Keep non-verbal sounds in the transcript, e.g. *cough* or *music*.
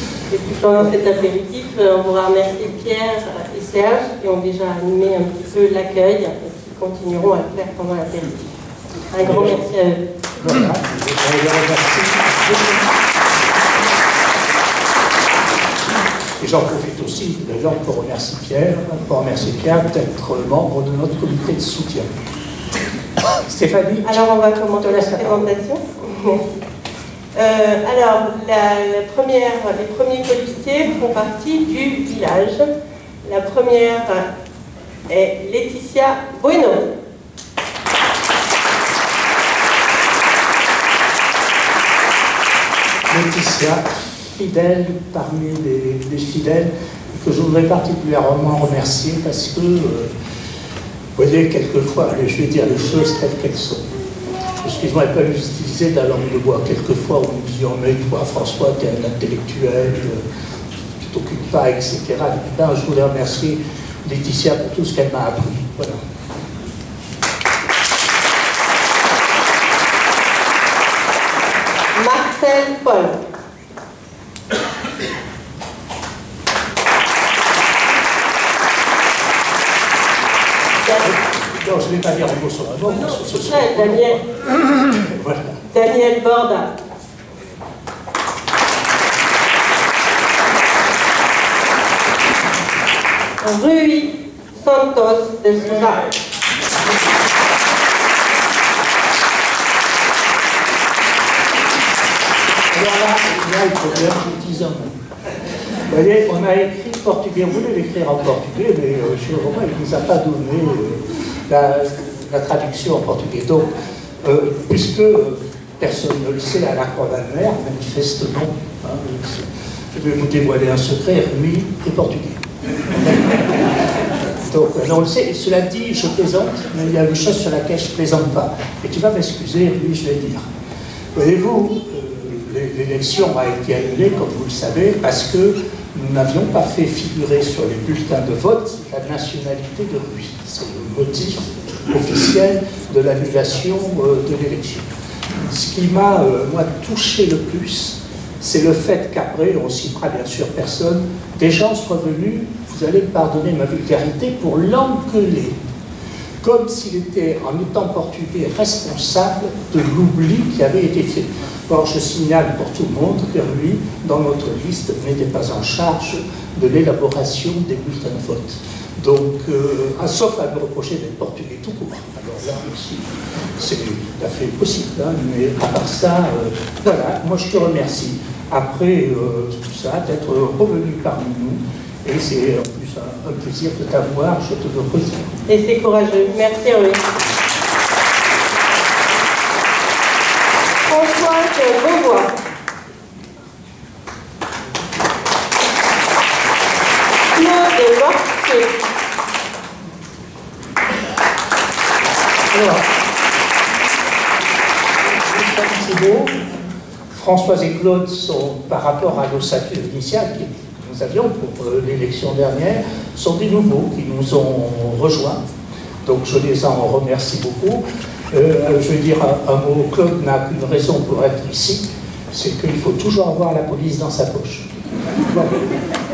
Et puis pendant cet apéritif, euh, on voudra remercier Pierre et Serge qui ont déjà animé un petit peu l'accueil et qui continueront à le faire pendant l'apéritif. Un grand merci à eux. Voilà, je les remercie. Et j'en profite aussi d'ailleurs pour remercier Pierre, pour remercier Pierre d'être membre de notre comité de soutien. *coughs* Stéphanie Alors on va commencer la présentation. *laughs* Euh, alors, la, première, les premiers policiers font partie du village. La première est Laetitia Bueno. Laetitia, fidèle parmi les, fidèles, que je voudrais particulièrement remercier parce que, euh, vous voyez, quelquefois, je vais dire les choses telles qu'elles sont. Excuse-moi, pas utiliser la langue de bois. Quelquefois, on me dit, oh, mais toi, François, tu es un intellectuel, tu t'occupes pas, etc. Ben, je voulais remercier Laetitia pour tout ce qu'elle m'a appris. Voilà. Marcel Paul. Non, je ne vais pas dire un mot sur la mort, parce que ce Daniel. *coughs* voilà. Daniel Borda. Rui Santos de Souza. Alors là, que je dise un mot. Vous voyez, on a écrit portugais, on voulait l'écrire en portugais, mais euh, je ne il ne nous a pas donné euh, la, traduction en portugais. Donc, euh, puisque personne ne le sait à la Croix-Valmer, manifestement, hein, je vais vous dévoiler un secret, Rui est portugais. *laughs* Donc, on le sait, cela dit, je plaisante, mais il y a une chose sur laquelle je ne plaisante pas. Et tu vas m'excuser, lui, je vais dire. Voyez-vous, l'élection a été annulée, comme vous le savez, parce que nous n'avions pas fait figurer sur les bulletins de vote la nationalité de Rui. C'est le motif officiel de l'annulation euh, de l'élection. Ce qui m'a, euh, moi, touché le plus, c'est le fait qu'après, on citera bien sûr personne, des gens soient venus, vous allez pardonner ma vulgarité, pour l'engueuler, comme s'il était, en étant portugais, responsable de l'oubli qui avait été fait. Or, je signale pour tout le monde que lui, dans notre liste, n'était pas en charge de l'élaboration des bulletins de vote. Donc, euh, sauf à me reprocher d'être portugais tout court. Alors là aussi, c'est tout à fait possible. Hein, mais à part ça, euh, voilà, moi je te remercie. Après euh, tout ça, d'être revenu parmi nous. Et c'est en plus un, plaisir de t'avoir, je te le. Et c'est courageux. Merci, oui. Beauvoir. Claude. Alors, Françoise et Claude sont, par rapport à l'ossature initiale que nous avions pour euh, l'élection dernière, sont des nouveaux qui nous ont rejoints. Donc je les en remercie beaucoup. Euh, je veux dire un, mot, Claude n'a qu'une raison pour être ici, c'est qu'il faut toujours avoir la police dans sa poche.